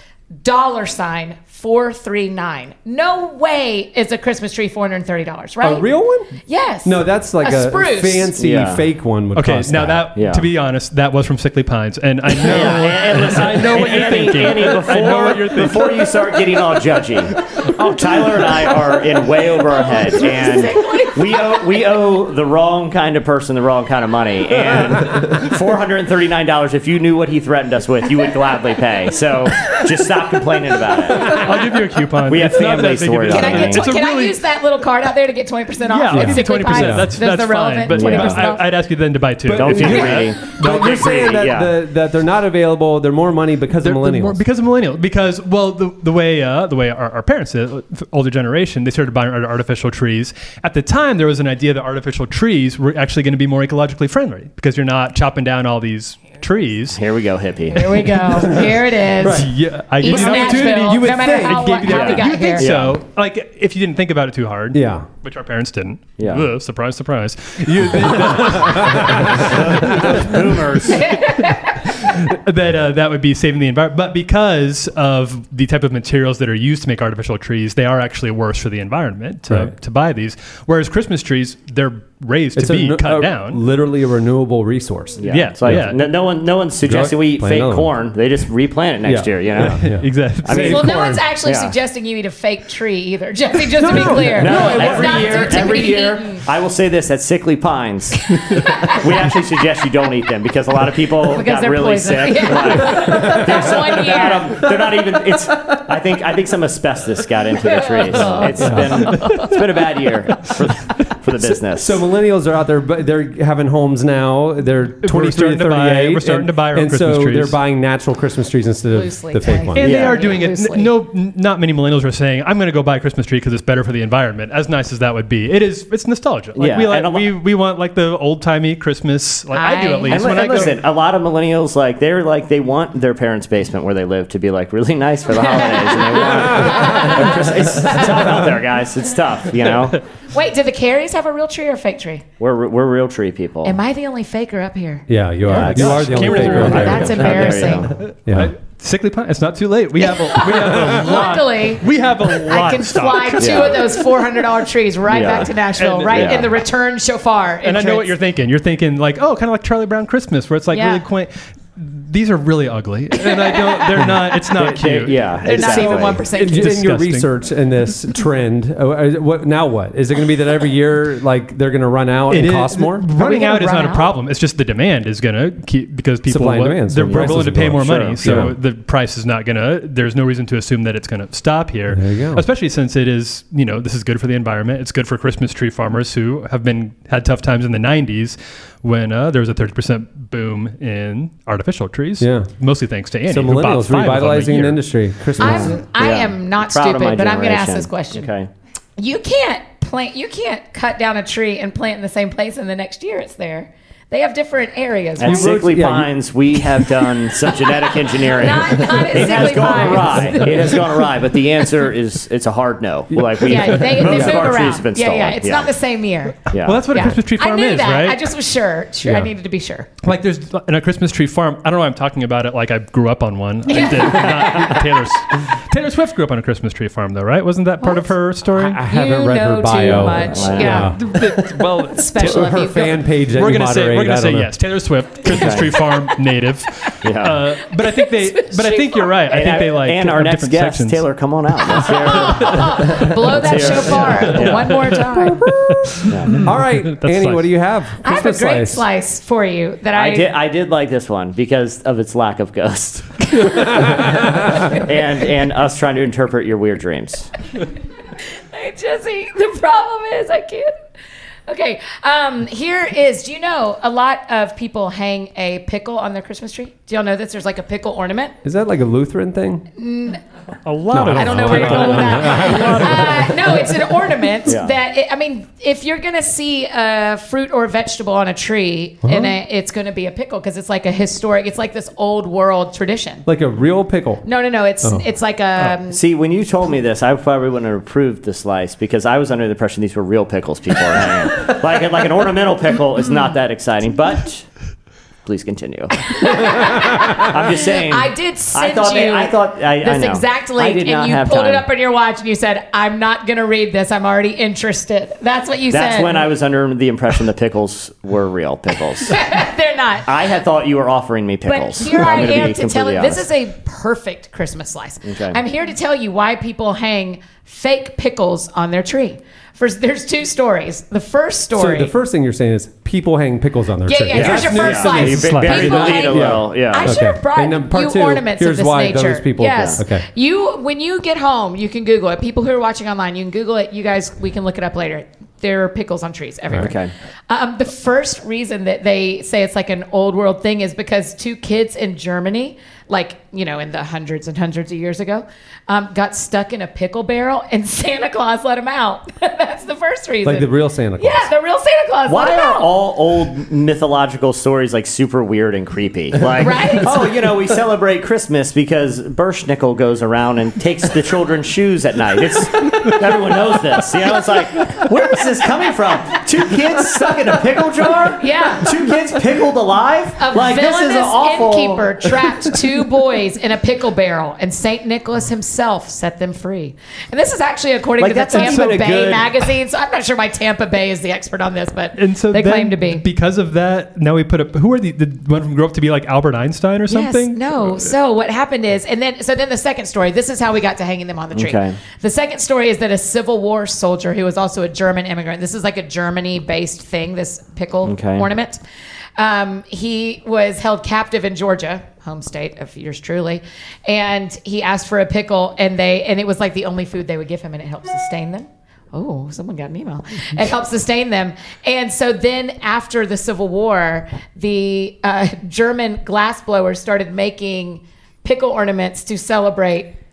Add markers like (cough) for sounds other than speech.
dollar sign four three nine. No way is a Christmas tree four hundred and thirty dollars, right? A real one? Yes. No, that's like a, spruce. fancy Yeah. fake one. Would Okay, cost now that, Yeah. to be honest, that was from Sickly Pines, and I know, And listen, I know what and you're Annie- thinking. Annie, before, I know what you're thinking. before you start getting all judgy, oh, Tyler and I are in way over our (laughs) head, and we owe we owe the wrong kind of person the wrong kind of money. And four hundred and thirty nine dollars, if you knew what he threatened us with, you would gladly pay. So just stop complaining about it. I'll give you a coupon. We have It's not that families big to of worry a- Can I about. get? It's a can I really- use that little card out there to get twenty percent off? Yeah, I'll give you Sickly twenty percent. pies? That's There's that's the fine. relevant But 20% I- off. I'd ask you then to buy two. Don't be Yeah. greedy. Don't But be you're saying greedy, that, yeah. the, that they're not available. They're more money because of They're- they're millennials. more- because of millennials. Because well, the the way uh, the way our, our parents, did, it, the older generation, they started buying art- artificial trees. At the time, there was an idea that artificial trees were actually going to be more ecologically friendly because you're not chopping down all these trees. Here we go, hippie. Here (laughs) we go. Here it is. Yeah, I East gave you an opportunity. Nashville, You would no matter think how- I gave you the how we opportunity. got You would think here. so. Like if you didn't think about it too hard. yeah. Which our parents didn't. Yeah. Ugh, surprise, surprise. You would think that Boomers. (laughs) that, uh, that would be saving the environment, but because of the type of materials that are used to make artificial trees, they are actually worse for the environment to, Right. to buy these. Whereas Christmas trees, they're raised It's to be a- cut a- down. Literally a renewable resource. Yeah, So like, yeah. No, no one, no one's suggesting we eat plant fake another one. corn. They just replant it next Yeah. year. You know. Yeah. (laughs) Exactly. I mean, Well, no one's actually Yeah. suggesting you eat a fake tree either, (laughs) Jesse. Just to be no, clear, No, It's every not year, due to every be year, eaten. I will say this at Sickly Pines, (laughs) we actually suggest you don't eat them because a lot of people Because got they're really poison. sick. Yeah. (laughs) Like, there's something One year. about 'em. They're not even. It's. I think. I think some asbestos got (laughs) into the trees. It's been. It's been a bad year for, for the business. So millennials are out there, but they're having homes now. They're 23 starting to 38. to buy- we're and- starting to buy our own And Christmas so trees. they're buying natural Christmas trees instead of Loosely the fake tied. one. And they Yeah. are doing it. Loosely. n- No, n- not many millennials are saying, "I'm going to go buy a Christmas tree because it's better for the environment." As nice as that would be, it is. It's nostalgia. Like Yeah, we like and a lo- we, we want like the old timey Christmas. Like I, do I- at least And, when li- I and go. listen, a lot of millennials like they're like they want their parents' basement where they live to be like really nice for the holidays. and they (laughs) want- it's, it's tough out there, guys. It's tough, you know. Wait, do the Carries have a real tree or a fake tree? We're we're real tree people. Am I the only faker up here? Yeah, you are. you are the only Cameron's fake the one only there. That's Oh, there embarrassing. you go. Yeah. Sickly pine. It's not too late. We have (laughs) a, we have a lot. Luckily, we have a lot. I can of stock. fly two Yeah. of those four hundred dollar trees right Yeah. back to Nashville, And- right yeah. in the return shofar. And I know what you're entrance. thinking. You're thinking like, oh, kind of like Charlie Brown Christmas, where it's like Yeah. really quaint. These are really ugly, and I don't. (laughs) They're not. It's not They- cute. yeah, They're exactly. not even one percent. In, in your Disgusting. research in (laughs) this trend, uh, uh, what now? What is it going to be that every year, like they're going to run out and It is- cost more? Running gonna out is run not out? a problem. It's just the demand is going to keep because people Supply and wa- demand, so they're the willing prices to pay go more up. money, so sure. the price is not going to. There's no reason to assume that it's going to stop here. There you go. Especially since it is, you know, this is good for the environment. It's good for Christmas tree farmers who have been had tough times in the '90s when uh, there was a 30 percent boom in artificial trees. Yeah. mostly thanks to Andy. So who millennials bought five of them a revitalizing an year. industry. Christmas. I'm, I Yeah. am not Proud of my stupid, but I'm going to ask generation. this question. Okay. You can't plant. You can't cut down a tree and plant in the same place, and the next year it's there. They have different areas. At right? Sickly yeah, you- Pines, we have done (laughs) some genetic engineering. Not, not at it has Sibley gone awry. Pines. It has gone awry, but the answer is it's a hard no. Like we, Yeah, they, they most move of our trees around. have been yeah, stolen. yeah, it's not the same year. Yeah. Well, that's what Yeah. a Christmas tree farm I knew is, that. right? I just was sure. Sure, I Yeah. needed to be sure. Like there's in a Christmas tree farm. I don't know. why I'm talking about it like I grew up on one. I did not. Taylor, Taylor Swift grew up on a Christmas tree farm, though, right? Wasn't that part of her story? I haven't you read know her bio. too much. Wow. Yeah. (laughs) well, Special of Her you. fan page. That we're you gonna say moderate, we're I gonna don't say know. yes. Taylor Swift, Christmas Okay. tree farm native. Yeah. Uh, but I think they. But I think you're right. I And think they like and our have next different guest, sections. Taylor, come on (laughs) out. Let's hear- Blow (laughs) that shofar one more time. All (laughs) right, Annie, nice. what do you have? I have a Christmas great slice for you that I, I did. I did like this one because of its lack of (laughs) ghosts, and and us trying to interpret your weird dreams. Hey, (laughs) Jesse, the problem is I can't. Okay, um, here is. Do you know a lot of people hang a pickle on their Christmas tree? Do y'all know this? There's like a pickle ornament. Is that like a Lutheran thing? A lot of I don't know where you're going with (laughs) that. Uh, no, it's an ornament Yeah. that it, I mean, if you're gonna see a fruit or vegetable on a tree, and a, it's gonna be a pickle because it's like a historic. It's like this old world tradition. Like a real pickle? No, no, no. It's it's like um, a. See, when you told me this, I probably wouldn't have approved the slice because I was under the impression these were real pickles people are (laughs) hanging. like like an ornamental pickle is not that exciting, but. (laughs) Please continue. I'm just saying. I did send I thought you. They, I thought I, I this know. exact I link, did and not you have pulled it time. up on your watch, and you said, "I'm not going to read this. I'm already interested." That's what you That's said. when I was under the impression the pickles were real pickles. (laughs) They're not. I had thought you were offering me but pickles. here I'm I gonna am be to tell completely you, this honest. is a perfect Christmas slice. Okay. I'm here to tell you why people hang fake pickles on their tree. First, there's two stories. The first So story. the first thing you're saying is people hang pickles on their Yeah, tree. yeah, here's your first Yeah, you slice. buried People the lead a hang- little. Yeah. I should have brought And then part you two, ornaments here's of this why nature. those people- yes. Okay. You when you get home, you can Google it. People who are watching online, you can Google it. You guys, we can look it up later. There are pickles on trees everywhere. Okay. Um, the first reason that they say it's like an old world thing is because two kids in Germany, like you know, in the hundreds and hundreds of years ago, um, got stuck in a pickle barrel, and (laughs) Santa Claus let them out. (laughs) That's the first reason. Like the real Santa Claus. yeah, the real Santa Claus. let Why 'em are out. all old mythological stories like super weird (laughs) and creepy? Like, Right? oh, you know, we celebrate Christmas because Bershnickel goes around and takes the children's shoes at night. It's everyone knows this. You know, it's like, where is this coming from? Two kids stuck in a pickle jar? Yeah. Two kids pickled alive? A like this villainous is an awful. innkeeper trapped two two boys in a pickle barrel, and Saint Nicholas himself set them free. And this is actually according Like, to the that's not Tampa even Bay a good- magazine. So I'm not sure why Tampa Bay is the expert on this, but And so they then, claim to be. because of that. Now we put up who are the, the one from grew up to be like Albert Einstein or something. Yes, no. So what happened is, and then so then the second story. This is how we got to hanging them on the tree. Okay. The second story is that a Civil War soldier who was also a German immigrant. This is like a Germany-based thing. This pickle Okay. ornament. Um, he was held captive in Georgia, home state of yours truly, and he asked for a pickle, and they and it was like the only food they would give him, and it helped sustain them. Oh, someone got an email. It helped sustain them. And so then after the Civil War, the uh, German glassblowers started making pickle ornaments to celebrate.